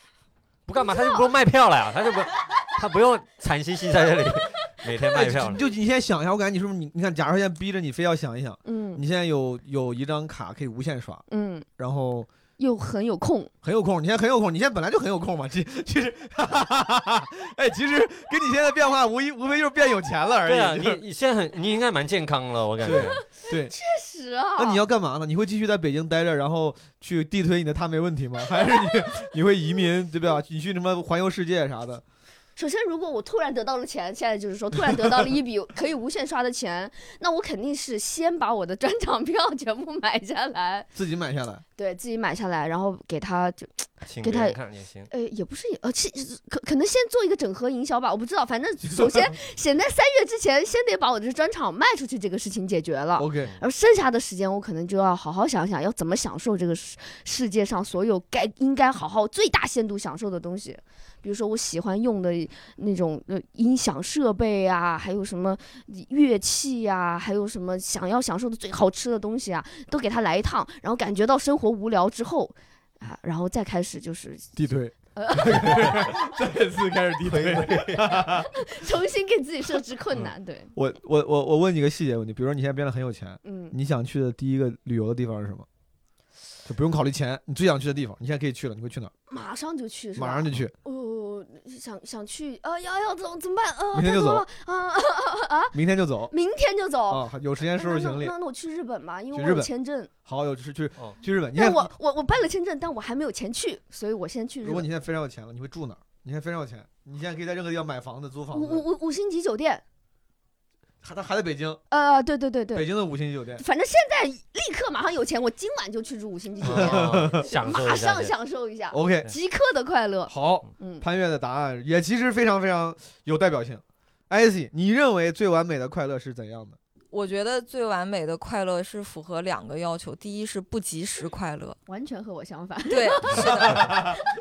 不干嘛，他就不用卖票了呀，他就 不他不用惨兮兮在这里 每天卖票哎 了。就就你现在想一下，我感觉你是不是你？你看，假如现在逼着你非要想一想，嗯你现在有有一张卡可以无限刷，嗯，然后又很有空，很有空，你现在很有空，你现在本来就很有空嘛。其其实，哈哈哈哈哎，其实跟你现在变化无一无非就是变有钱了而已。对啊，就是你你现在很你应该蛮健康了，我感觉对。对，确实啊。那你要干嘛呢？你会继续在北京待着，然后去地推你的他没问题吗？还是你你会移民，对吧？你去什么环游世界啥的？首先，如果我突然得到了钱，现在就是说突然得到了一笔 可以无限刷的钱，那我肯定是先把我的专场票全部买下来，自己买下来，对自己买下来，然后给他就请给别他人嗯看也行。呃也不是呃其可可能先做一个整合营销吧，我不知道，反正首先先在三月之前，先得把我的专场卖出去这个事情解决了。 OK，然后剩下的时间，我可能就要好好想想，要怎么享受这个世世界上所有该应该好好最大限度享受的东西，比如说我喜欢用的那种呃音响设备啊，还有什么乐器呀、还有什么想要享受的最好吃的东西啊，都给他来一趟，然后感觉到生活无聊之后。啊，然后再开始 就是地推，呃再次开始地推。重新给自己设置困嗯难，对，我我我我问你个细节问题，比如说你现在变得很有钱，嗯，你想去的第一个旅游的地方是什么？就不用考虑钱，你最想去的地方，你现在可以去了，你会去哪儿？马上就去是吧？马上就去。哦，想想去啊，要要怎么怎么办？呃，明天太就多走了啊，明天就走明天就走。啊、有时间收拾行李哦那。那那我去日本吧，因去日为我有本签证。好，有去去 哦去日本。你但看，我我我办了签证，但我还没有钱去，所以我先去日如果本。你现在非常有钱了，你会住哪儿？你现在非常有钱，你现在可以在任何地方买房子、租房五子，五五五星级酒店，还他还在北京，呃，对对对北对，京的五星级酒店。反正现在立刻马上有钱，我今晚就去住五星级酒店， 哦享受马一下上这个。享受一下， OK，即刻的快乐。哦好，嗯，潘越的答案也其实非常非常有代表性。艾希，你认为最完美的快乐是怎样的？我觉得最完美的快乐是符合两个要求，第一是不及时快乐，完全和我相反。 对，是的，